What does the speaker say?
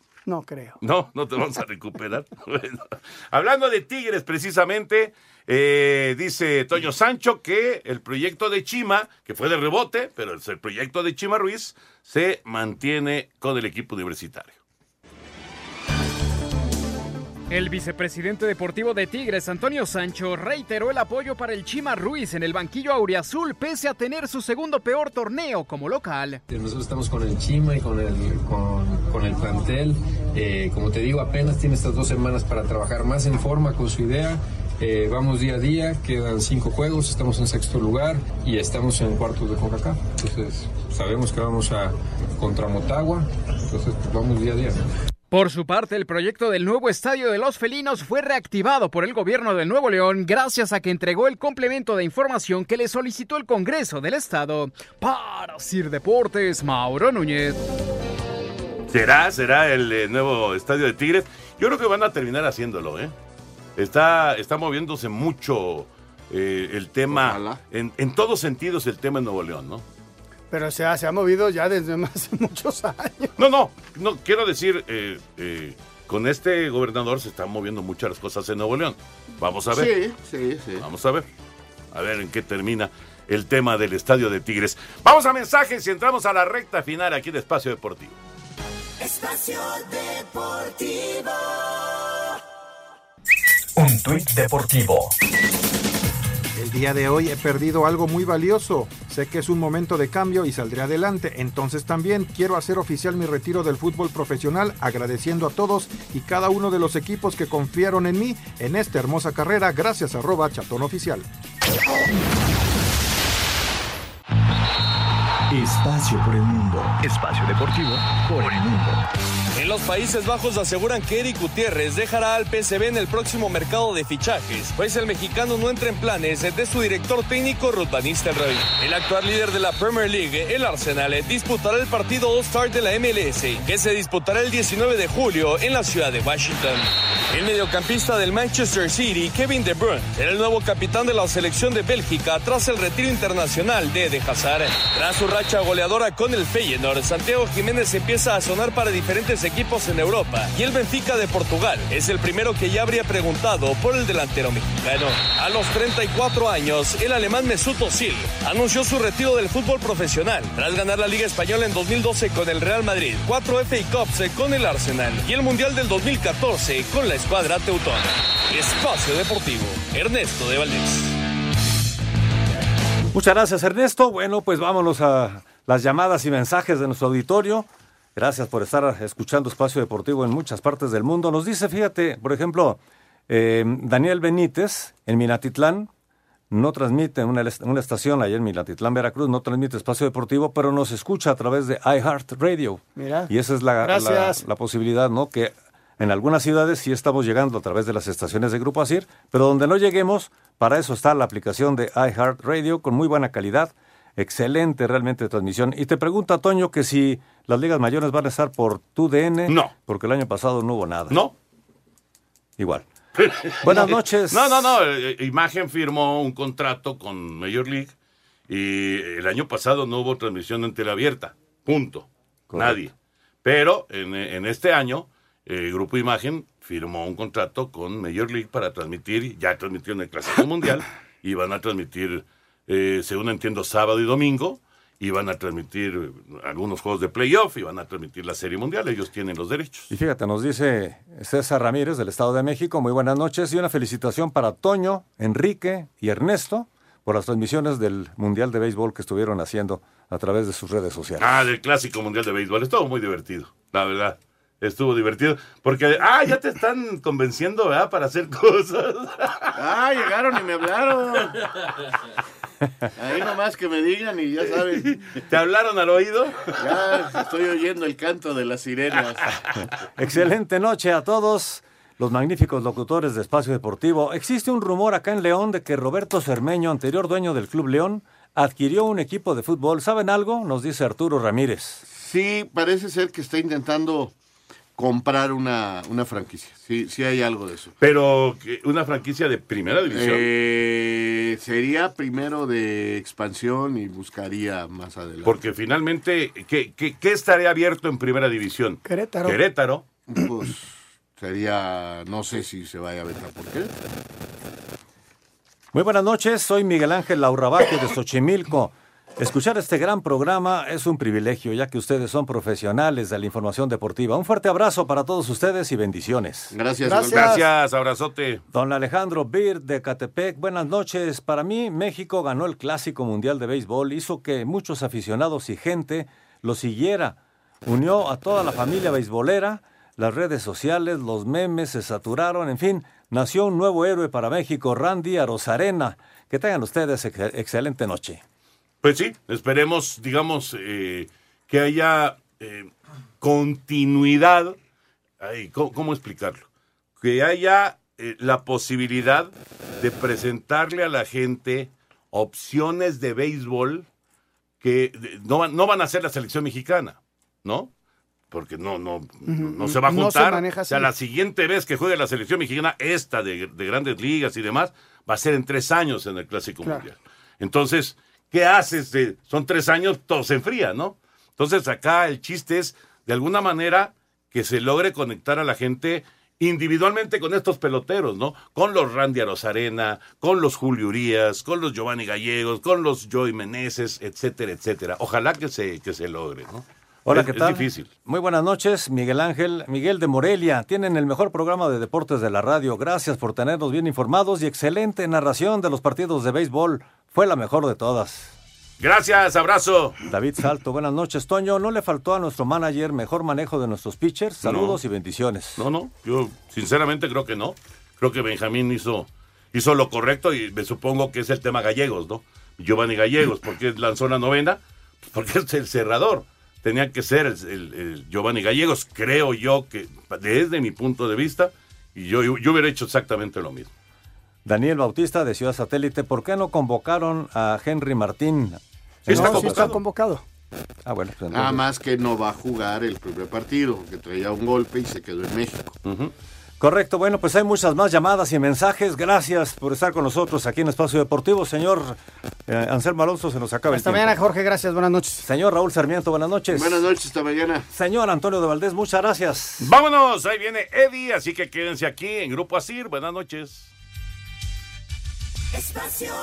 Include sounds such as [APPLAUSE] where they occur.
No creo. No, no te vamos a recuperar. [LAUGHS] Hablando de Tigres, precisamente, eh, dice Toño Sancho que el proyecto de Chima, que fue de rebote, pero el proyecto de Chima Ruiz, se mantiene con el equipo universitario. El vicepresidente deportivo de Tigres, Antonio Sancho, reiteró el apoyo para el Chima Ruiz en el banquillo auriazul pese a tener su segundo peor torneo como local. Nosotros estamos con el Chima y con el, con, el plantel. Eh, como te digo, apenas tiene estas dos semanas para trabajar más en forma con su idea. Eh, vamos día a día, quedan cinco juegos, estamos en sexto lugar y estamos en cuartos de CONCACAF. Entonces sabemos que vamos a contra Motagua, entonces pues, vamos día a día. Por su parte, el proyecto del nuevo estadio de los felinos fue reactivado por el gobierno de Nuevo León gracias a que entregó el complemento de información que le solicitó el Congreso del Estado. Para Sir Deportes, Mauro Núñez. ¿Será? ¿Será el eh, nuevo estadio de Tigres? Yo creo que van a terminar haciéndolo, ¿eh? Está, está moviéndose mucho eh, el tema, en, en todos sentidos el tema en Nuevo León, ¿no? Pero se ha, se ha movido ya desde [LAUGHS] más de muchos años. No, no, no, quiero decir, eh, eh, con este gobernador se están moviendo muchas cosas en Nuevo León. Vamos a ver. Sí, sí, sí. Vamos a ver. A ver en qué termina el tema del estadio de Tigres. Vamos a mensajes y entramos a la recta final aquí de Espacio Deportivo. Espacio Deportivo. Un tuit deportivo. El día de hoy he perdido algo muy valioso. Sé que es un momento de cambio y saldré adelante. Entonces también quiero hacer oficial mi retiro del fútbol profesional agradeciendo a todos y cada uno de los equipos que confiaron en mí en esta hermosa carrera. Gracias arroba chatón oficial. Espacio por el mundo. Espacio deportivo por el mundo. Los Países Bajos aseguran que Eric Gutiérrez dejará al PSV en el próximo mercado de fichajes, pues el mexicano no entra en planes de su director técnico Ruth Van Nistelrooy. El actual líder de la Premier League, el Arsenal, disputará el partido All-Star de la MLS, que se disputará el 19 de julio en la ciudad de Washington. El mediocampista del Manchester City, Kevin De Bruyne, será el nuevo capitán de la selección de Bélgica tras el retiro internacional de Eden Hazard. Tras su racha goleadora con el Feyenoord, Santiago Jiménez empieza a sonar para diferentes equipos en Europa y el Benfica de Portugal es el primero que ya habría preguntado por el delantero mexicano. A los 34 años, el alemán Mesut Özil anunció su retiro del fútbol profesional tras ganar la Liga Española en 2012 con el Real Madrid, cuatro FA Cups con el Arsenal y el Mundial del 2014 con la escuadra teutona. Espacio Deportivo, Ernesto de Valdés. Muchas gracias, Ernesto. Bueno, pues vámonos a las llamadas y mensajes de nuestro auditorio. Gracias por estar escuchando Espacio Deportivo en muchas partes del mundo. Nos dice, fíjate, por ejemplo, eh, Daniel Benítez en Minatitlán no transmite una, una estación allá en Minatitlán, Veracruz, no transmite Espacio Deportivo, pero nos escucha a través de iHeartRadio. Mira. Y esa es la, la, la posibilidad, ¿no? Que en algunas ciudades sí estamos llegando a través de las estaciones de Grupo Asir, pero donde no lleguemos, para eso está la aplicación de iHeartRadio con muy buena calidad. Excelente realmente transmisión. Y te pregunta, Toño, que si las ligas mayores van a estar por tu DN. No. Porque el año pasado no hubo nada. No. Igual. [LAUGHS] Buenas noches. No, no, no. eh, Imagen firmó un contrato con Major League y el año pasado no hubo transmisión en teleabierta. Punto. Correcto. Nadie. Pero en, en este año, el Grupo Imagen firmó un contrato con Major League para transmitir, ya transmitió en el Clásico Mundial, [LAUGHS] y van a transmitir, eh, según entiendo, sábado y domingo, y van a transmitir algunos juegos de playoff, y van a transmitir la Serie Mundial. Ellos tienen los derechos. Y fíjate, nos dice César Ramírez del Estado de México, muy buenas noches y una felicitación para Toño, Enrique y Ernesto por las transmisiones del Mundial de Béisbol que estuvieron haciendo a través de sus redes sociales. Ah, del Clásico Mundial de Béisbol. Estuvo muy divertido, la verdad. Estuvo divertido. Porque, ah, ya te están convenciendo, ¿verdad? Para hacer cosas. [LAUGHS] Ah, llegaron y me hablaron. [LAUGHS] Ahí nomás que me digan y ya saben. ¿Te hablaron al oído? Ya estoy oyendo el canto de las sirenas. Excelente noche a todos los magníficos locutores de Espacio Deportivo. Existe un rumor acá en León de que Roberto Cermeño, anterior dueño del Club León, adquirió un equipo de fútbol. ¿Saben algo? Nos dice Arturo Ramírez. Sí, parece ser que está intentando comprar una, una franquicia. Sí, sí hay algo de eso. Pero. ¿una franquicia de primera división? Eh, sería primero de expansión y buscaría más adelante. Porque finalmente, ¿qué, qué, qué estaría abierto en primera división? Querétaro. Querétaro. Pues sería, no sé si se vaya a ver por qué. Muy buenas noches, soy Miguel Ángel Laurabaque de Xochimilco. Escuchar este gran programa es un privilegio, ya que ustedes son profesionales de la información deportiva. Un fuerte abrazo para todos ustedes y bendiciones. Gracias. Gracias. Gracias, abrazote. Don Alejandro Bir de Catepec, buenas noches. Para mí, México ganó el Clásico Mundial de Béisbol, hizo que muchos aficionados y gente lo siguiera. Unió a toda la familia beisbolera, las redes sociales, los memes se saturaron, en fin, nació un nuevo héroe para México, Randy Arozarena. Que tengan ustedes ex- excelente noche. Pues sí, esperemos, digamos, eh, que haya eh, continuidad. Ay, ¿cómo, cómo explicarlo? Que haya eh, la posibilidad de presentarle a la gente opciones de béisbol que no, van- no van a ser la selección mexicana, ¿no? porque no, no, no se va a No se juntar. o sea, la siguiente vez que juegue la selección mexicana, esta de, de grandes ligas y demás, va a ser en tres años en el Clásico Claro. Mundial. Entonces, ¿qué haces? de- son tres años, todo se enfría, ¿no? Entonces, acá el chiste es, de alguna manera, que se logre conectar a la gente individualmente con estos peloteros, ¿no? Con los Randy Arozarena, con los Julio Urias, con los Giovanni Gallegos, con los Joey Meneses, etcétera, etcétera. Ojalá que se, que se logre, ¿no? Hola, Es- ¿qué es tal? difícil. Muy buenas noches, Miguel Ángel, Miguel de Morelia. Tienen el mejor programa de deportes de la radio. Gracias por tenernos bien informados y excelente narración de los partidos de béisbol. Fue la mejor de todas. Gracias, abrazo. David Salto, buenas noches, Toño. ¿No le faltó a nuestro manager mejor manejo de nuestros pitchers? Saludos y bendiciones. No, no, yo sinceramente creo que no. Creo que Benjamín hizo, hizo lo correcto y me supongo que es el tema Gallegos, ¿no? Giovanni Gallegos, ¿por qué lanzó la novena? Pues Porque es el cerrador. Tenía que ser el, el- el Giovanni Gallegos, creo yo que desde mi punto de vista, y yo, yo hubiera hecho exactamente lo mismo. Daniel Bautista de Ciudad Satélite, ¿por qué no convocaron a Henry Martín? Sí, está No, sí está convocado. Ah, bueno, pues Nada más que no va a jugar el primer partido, porque traía un golpe y se quedó en México. Correcto, bueno, pues hay muchas más llamadas y mensajes. Gracias por estar con nosotros aquí en Espacio Deportivo. Señor eh, Anselmo Alonso, se nos acaba Hasta el tiempo. mañana, Jorge. Gracias. Buenas noches. Señor Raúl Sarmiento, buenas noches. Buenas noches, hasta mañana. Señor Antonio de Valdés, muchas gracias. Vámonos, ahí viene Eddie, así que quédense aquí en Grupo Asir. Buenas noches. Espacio